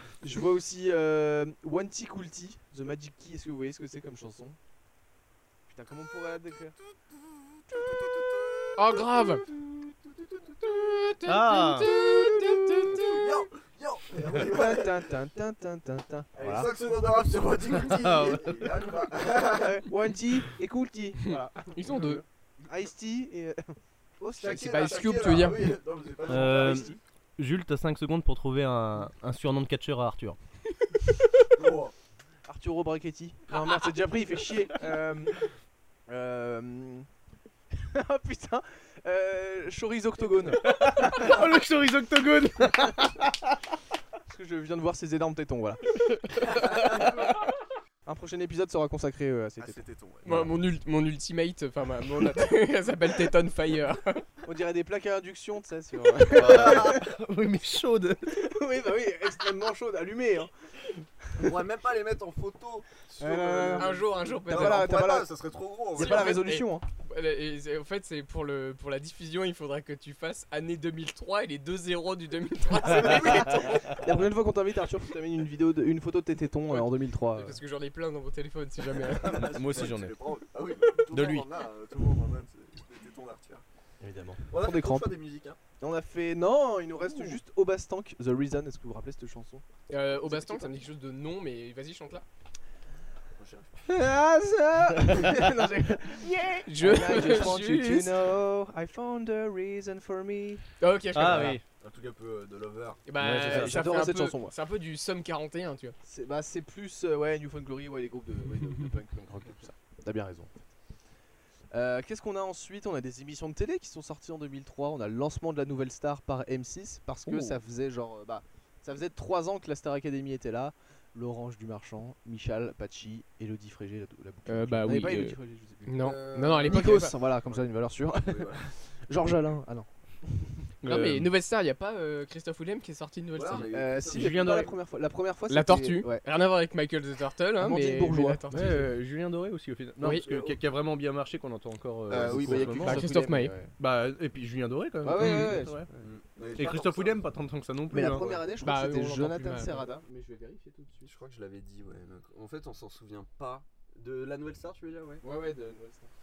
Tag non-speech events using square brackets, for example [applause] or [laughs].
[laughs] Je vois aussi euh, One Tea Cool Tea, The Magic Key. Est-ce que vous voyez ce que c'est comme chanson Putain, comment on pourrait la [laughs] décrire Oh grave Ah. Yo, yo. Tin, tin, tin, tin, tin, tin. Allez, Voilà. 5 secondes de rap sur Body County. Ah Et là, on va- One Tea et Cool Tea. Voilà. Ils sont deux. Ice Tea et. Oh, c'est [laughs] pas Ice Cube, tu veux Ah dire oui, non, mais c'est pas- Euh, Ice-T. Jules, t'as 5 secondes pour trouver un, un surnom de catcheur à Arthur. Ah, Arturo [laughs] Brachetti. Non, merde, c'est déjà pris, il fait [laughs] chier. Euh... euh, [laughs] ah putain. Euh... Chorizo Octogone. Oh le chorizo octogone Parce que je viens de voir ses énormes tétons, [laughs] voilà. Un prochain épisode sera consacré euh, à ces Ah, tétons. c'était ton. ouais. Moi, mon, ult- mon ultimate, enfin, ma- mon attaque, [laughs] elle s'appelle Teton Fire. On dirait des plaques à induction, tu sais, sur... euh, Oui mais chaude [laughs] oui, bah oui, extrêmement chaude, allumée. Hein. On pourrait même pas les mettre en photo. Sur, Ouais, ouais, euh, ouais, Un jour, un jour, T'as Non, pas peut-être. la- on pourrait pas la- pas, ça serait trop gros. en C'est vrai. pas la en fait, résolution, hein. Et c'est- En fait, c'est pour, le, pour la diffusion, il faudra que tu fasses année 2003 et les deux zéros du 2003. c'est les tétons. La prochaine fois qu'on t'invite, Arthur, tu t'amènes une, vidéo de- une photo de tes tétons euh, en 2003. euh. [laughs] Parce que j'en ai plein dans mon téléphone, si jamais. [laughs] Moi aussi, j'en ai. Ah oui, tout De le monde lui. en a, euh, Tout le monde en a. c'est- C'était ton Arthur. Évidemment. On a fait Prends des beaucoup de crampes. choix des musiques. Hein. On a fait... Non, il nous reste juste Obastank, The Reason. Est-ce que vous vous rappelez cette chanson Euh, au baston, ça me dit quelque chose de non, mais vas-y, chante là. Ah, ça Non, j'ai- Je. [laughs] I just want you to Juste. know I found a reason for me. Ah, ok, je Ah connais. oui. Un truc un peu euh, de [laughs] lover. Et bah, Ouais, c'est ça. ça J'adore fait un cette peu- chanson, moi. C'est un peu du Somme 41, tu vois. C'est bah, c'est plus euh, ouais New Found Glory ouais les groupes de, ouais, de- de punk, punk rock et tout ça. T'as bien raison. en fait. Euh, Qu'est-ce qu'on a ensuite On a des émissions de télé qui sont sorties en 2003. On a le lancement de la nouvelle star par M6 parce que Oh. ça faisait genre euh, bah ça faisait trois ans que la Star Academy était là. L'Orange du Marchand, Michal, Pachi, Elodie Frégé, la, la boucle. Euh, bah Non, il y avait oui, Pas euh, Élodie Frégé, je sais plus. Non, Euh, non, non, à l'époque. il y avait Nikos, pas. voilà, comme ça une valeur [laughs] sûre. Oui, voilà. Georges Alain, ah non. Non, mais euh, Nouvelle Star, il a pas euh, Christophe Willem qui est sorti une nouvelle Voilà, star. mais- Euh, si, Julien non, la Doré. première fois. La première fois, La c'était- tortue. Ouais. Rien à voir avec Michael the Turtle, hein, Amandine mais, Bourgeois. mais la tortue. euh, Julien Doré aussi au final. Non, Oui. parce que, qui a- qui a vraiment bien marché, qu'on entend encore. euh, Euh, oui, beaucoup bah, il y a en ce que moment. Bah, Christophe Willem, Maé. ouais. Bah, et puis Julien Doré quand même. Ah ouais, ouais, ouais. Ouais. Mais Et pas Christophe tant que ça. Willem, pas tant tant que ça non Mais plus. la hein. première année, euh, je Bah, crois que on c'était l'entend plus Jonathan mal. Serrada. Mais je vais vérifier tout de suite. Je crois que je l'avais dit, ouais. mais En fait, on s'en souvient pas. De la nouvelle star, tu veux dire, ouais. Ouais, ouais, de